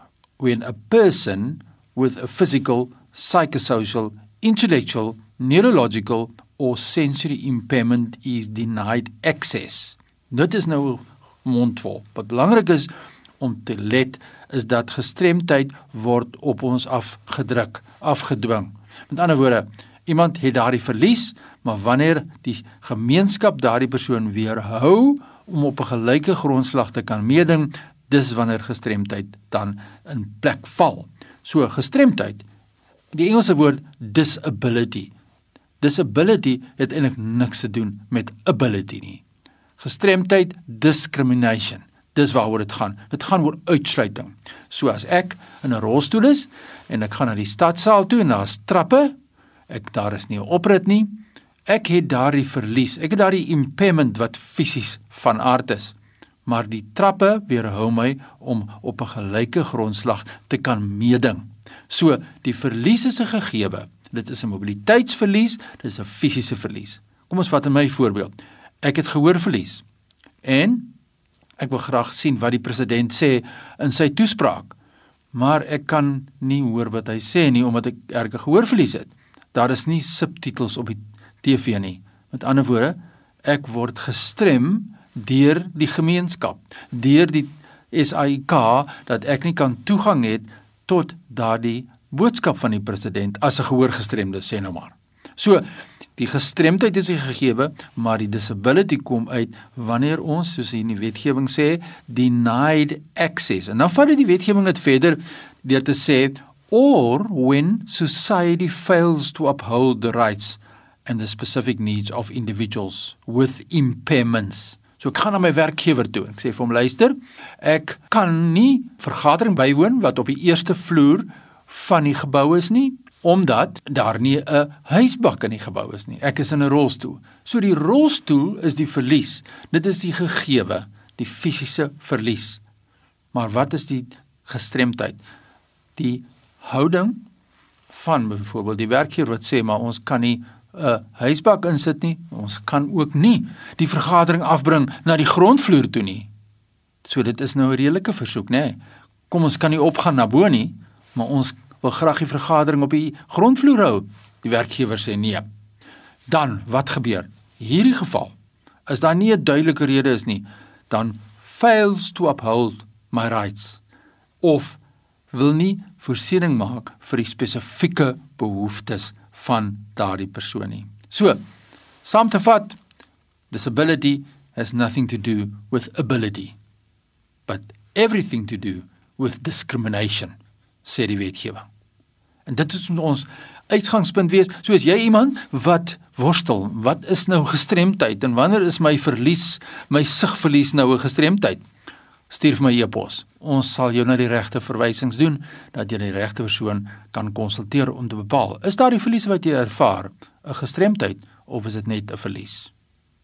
when a person with a physical, psychosocial, intellectual, neurological or sensory impairment is denied access. Dit is nou mondvol. Wat belangrik is om te let is dat gestremdheid word op ons afgedruk, afgedwing. Met ander woorde, iemand het daardie verlies, maar wanneer die gemeenskap daardie persoon weerhou om op 'n gelyke grondslag te kan meeding, dis wanneer gestremdheid dan in plek val. So gestremdheid. Die Engelse woord disability. Disability het eintlik niks te doen met ability nie. Gestremdheid discrimination. Dis waaroor dit gaan. Dit gaan oor uitsluiting. So as ek in 'n rolstoel is en ek gaan na die stadsaal toe en daar's trappe, ek daar is nie 'n oprit nie. Ek het daardie verlies. Ek het daardie impairment wat fisies van aard is maar die trappe weerhou my om op 'n gelyke grondslag te kan meeding. So, die verlies is 'n gegewe. Dit is 'n mobiliteitsverlies, dit is 'n fisiese verlies. Kom ons vat 'n my voorbeeld. Ek het gehoorverlies. En ek wil graag sien wat die president sê in sy toespraak. Maar ek kan nie hoor wat hy sê nie omdat ek erge gehoorverlies het. Daar is nie subtitels op die TV nie. Met ander woorde, ek word gestrem deur die gemeenskap, deur die SAIK dat ek nie kan toegang het tot daardie boodskap van die president as 'n gehoorgestremde sê nou maar. So die gestremdheid is 'n gegewe, maar die disability kom uit wanneer ons soos in die wetgewing sê denied access. En dan vat dit die wetgewing dit verder deur te sê or when society fails to uphold the rights and the specific needs of individuals with impairments. So ek gaan na my werkgewer toe. Ek sê vir hom luister, ek kan nie vergadering bywoon wat op die eerste vloer van die gebou is nie omdat daar nie 'n huisbak in die gebou is nie. Ek is in 'n rolstoel. So die rolstoel is die verlies. Dit is die gegewe, die fisiese verlies. Maar wat is die gestremdheid? Die houding van byvoorbeeld die werkgewer wat sê maar ons kan nie 'n huisbak insit nie. Ons kan ook nie die vergadering afbring na die grondvloer toe nie. So dit is nou 'n redelike versoek, nê? Kom ons kan nie opgaan na bo nie, maar ons wil graag die vergadering op die grondvloer hou. Die werkgewer sê nee. Dan wat gebeur? Hierdie geval is daar nie 'n duidelike rede is nie, dan fails to uphold my rights of wil nie voorsiening maak vir die spesifieke behoeftes van daardie persoon nie. So, saam te vat, disability has nothing to do with ability, but everything to do with discrimination, sê die wetgewer. En dit is ons uitgangspunt wees. So as jy iemand wat worstel, wat is nou gestremdheid en wanneer is my verlies, my sigverlies nou 'n gestremdheid? Stuur vir my e-pos. Ons sal jou na die regte verwysings doen dat jy die regte persoon kan konsulteer om te bepaal is daar die verlies wat jy ervaar 'n gestremdheid of is dit net 'n verlies.